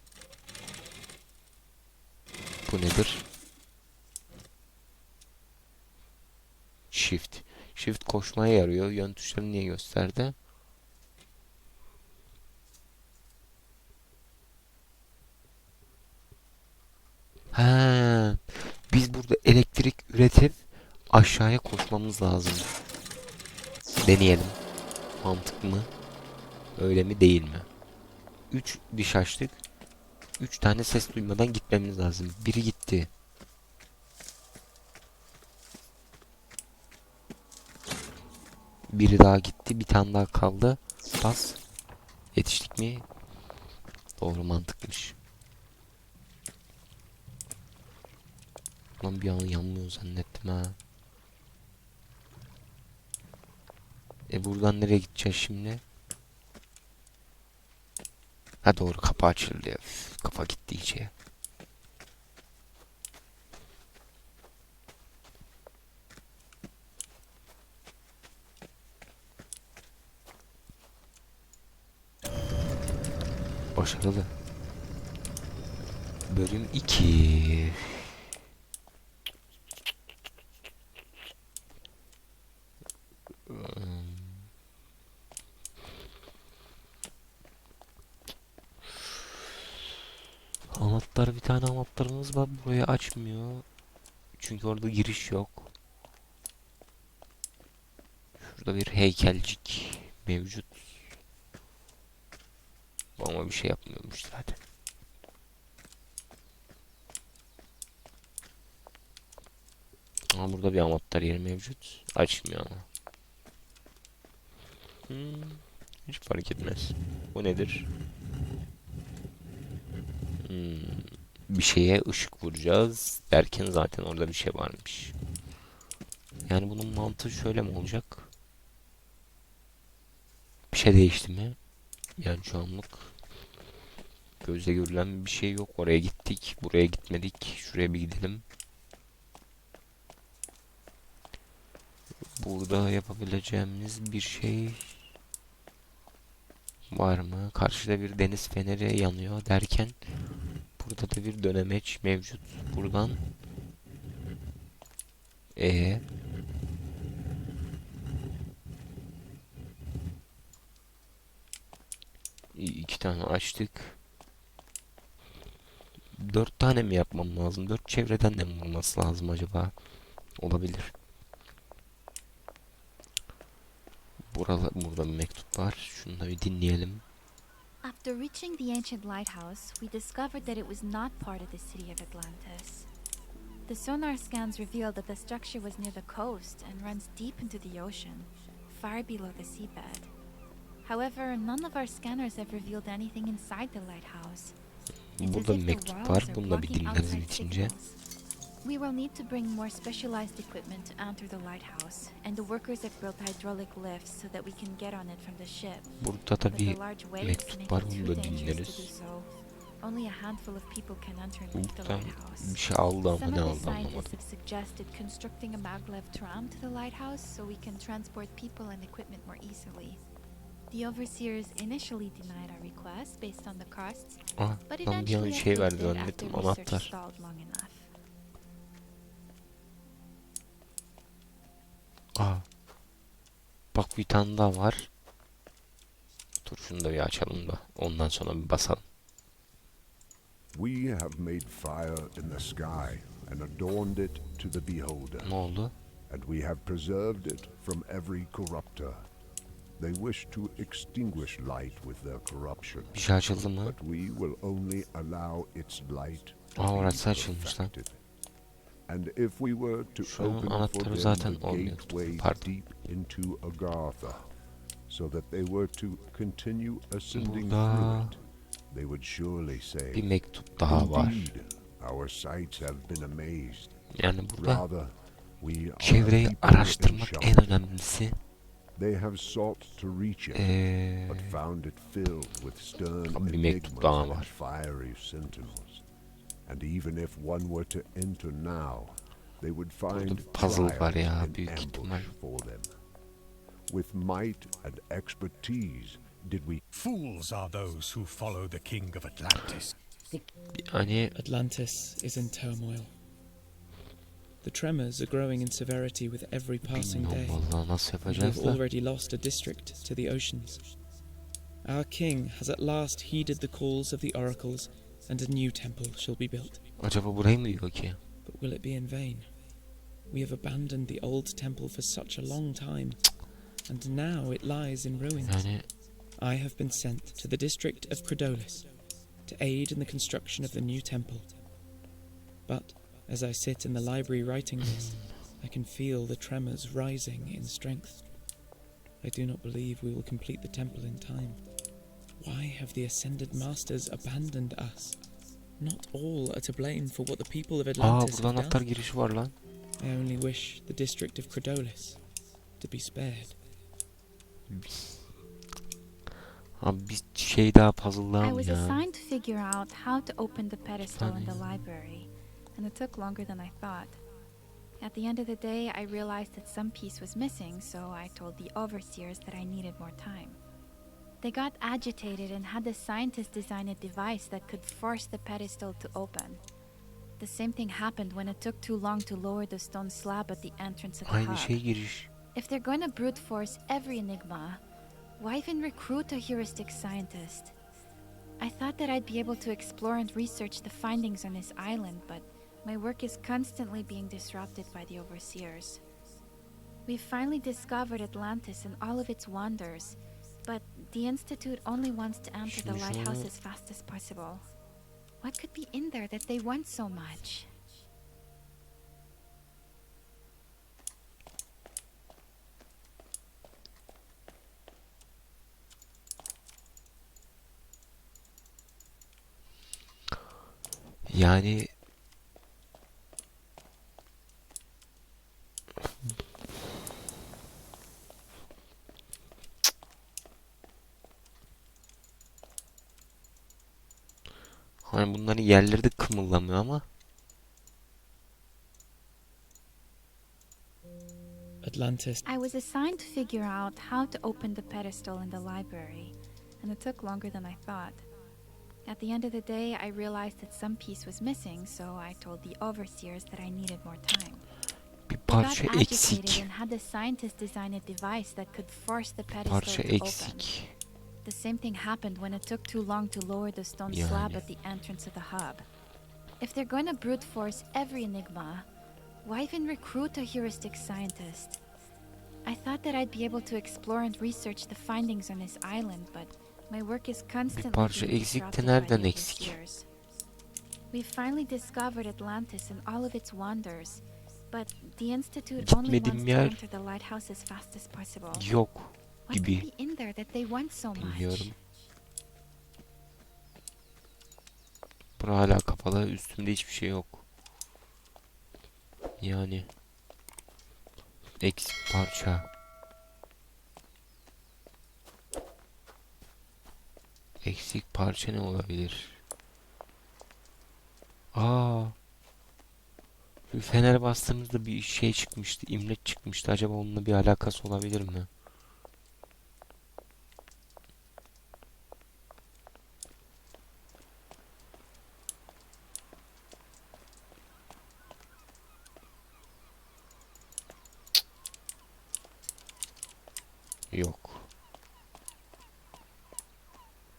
Bu nedir? Shift. Shift koşmaya yarıyor. Yön tuşlarını niye gösterdi? Ha, biz burada elektrik üretip aşağıya koşmamız lazım. Deneyelim. Mantık mı? Öyle mi değil mi? 3 diş açtık. 3 tane ses duymadan gitmemiz lazım. Biri gitti. Biri daha gitti. Bir tane daha kaldı. Bas. Yetiştik mi? Doğru mantıkmış. Lan bir an yanmıyor zannettim ha. E buradan nereye gideceğiz şimdi? Ha doğru kapı açıldı kafa gitti iyice. Başarılı. Bölüm 2. Anahtar bir tane anahtarımız var. Burayı açmıyor. Çünkü orada giriş yok. Şurada bir heykelcik mevcut. Ama bir şey yapmıyormuş zaten. Ama burada bir anahtar yeri mevcut. Açmıyor ama. Hmm, hiç fark etmez. Bu nedir? Hmm, bir şeye ışık vuracağız derken zaten orada bir şey varmış. Yani bunun mantığı şöyle mi olacak? Bir şey değişti mi? Yani şu anlık gözle görülen bir şey yok. Oraya gittik, buraya gitmedik. Şuraya bir gidelim. Burada yapabileceğimiz bir şey var mı? Karşıda bir deniz feneri yanıyor derken burada da bir dönemeç mevcut. Buradan e iki tane açtık. Dört tane mi yapmam lazım? Dört çevreden de mi vurması lazım acaba? Olabilir. Burada, burada bir mektup var. Şunu da bir dinleyelim. After reaching the ancient lighthouse, we discovered that it was not part of the city of Atlantis. The sonar scans revealed that the structure was near the coast and runs deep into the ocean, far below the seabed. However, none of our scanners have revealed anything inside the lighthouse. Burada mektup var. Bunu da bir dinleriz bitince. We will need to bring more specialized equipment to enter the lighthouse, and the workers have built hydraulic lifts so that we can get on it from the ship. Burada waves mektup var, bunu da dinleriz. Only a handful of people can enter and leave the lighthouse. bir şey aldı ama ne aldı anlamadım. suggested constructing a maglev tram to the lighthouse so we can transport people and equipment more easily. The overseers initially denied our request based on the costs, Ah, but ben bir an eventually şey verdi after zannettim research anahtar. stalled long enough. Aa. Bak bir tane daha var. Dur şunu da bir açalım da ondan sonra bir basalım. We have made fire in the sky and adorned it to the beholder, Ne oldu? and we have preserved it from every corrupter. They wish to extinguish light with their corruption, Bir şey açıldı mı? but we will only allow its light to Aa orası açılmış lan. And if we were to Şu open anahtarı zaten olmuyor. Pardon. deep into Agartha, so that they were to continue ascending through it, they would surely say, bir mektup daha var. Our sights have been amazed. Yani burada çevreyi araştırmak en önemlisi. They have sought to reach it, Ee, but found it filled with stern Abi bir mektup enigmas and fiery sentinels. And even if one were to enter now, they would find bir puzzle var trials ya, büyük ambush ihtimal. for them. With might and expertise did we Fools are those who follow the king of Atlantis. hani Atlantis is in turmoil. The tremors are growing in severity with every passing day. vallahi nasıl and We've da. already lost a district to the oceans. Our king has at last heeded the calls of the oracles, and a new temple shall be built. Acaba burayı mı diyor ki? But will it be in vain? We have abandoned the old temple for such a long time, and now it lies in ruins. Yani I have been sent to the district of Credolis to aid in the construction of the new temple. But as I sit in the library writing this, I can feel the tremors rising in strength. I do not believe we will complete the temple in time. Why have the ascended masters abandoned us? Not all are to blame for what the people of aa Atlantis burada have anahtar done. girişi var lan. I only wish the district of Credolis to be spared. Abi bir şey daha puzzle I was ya? assigned to figure out how to open the pedestal in the Funny. library, and it took longer than I thought. At the end of the day, I realized that some piece was missing, so I told the overseers that I needed more time. They got agitated and had the scientists design a device that could force the pedestal to open. The same thing happened when it took too long to lower the stone slab at the entrance of the Aynı hub. giriş. If they're going to brute force every enigma, why even recruit a heuristic scientist? I thought that I'd be able to explore and research the findings on this island, but my work is constantly being disrupted by the overseers. We've finally discovered Atlantis and all of its wonders, but the Institute only wants to enter the lighthouse as fast as possible. What could be in there that they want so much? Yani Hani bunların yerleri de kımıldamıyor ama Atlantis I was assigned to figure out how to open the pedestal in the library, and it took longer than I thought. At the end of the day, I realized that some piece was missing, so I told the overseers that I needed more time. bir parça eksik. and had the scientists design a device that could force the pedestal to open. The same thing happened when it took too long to lower the stone slab at the entrance of the hub. If they're going to brute force every Enigma, why even recruit a heuristic scientist? I thought that I'd be able to explore and research the findings on this island, but my work is constantly being disrupted by the eksik? We finally discovered Atlantis and all of its wonders, but the Institute only wants to enter the lighthouse as fast as possible. yok gibi. Bilmiyorum. Bura hala kapalı. Üstümde hiçbir şey yok. Yani eksik parça. Eksik parça ne olabilir? Aa. Fener bastığımızda bir şey çıkmıştı. imleç çıkmıştı. Acaba onunla bir alakası olabilir mi? Yok.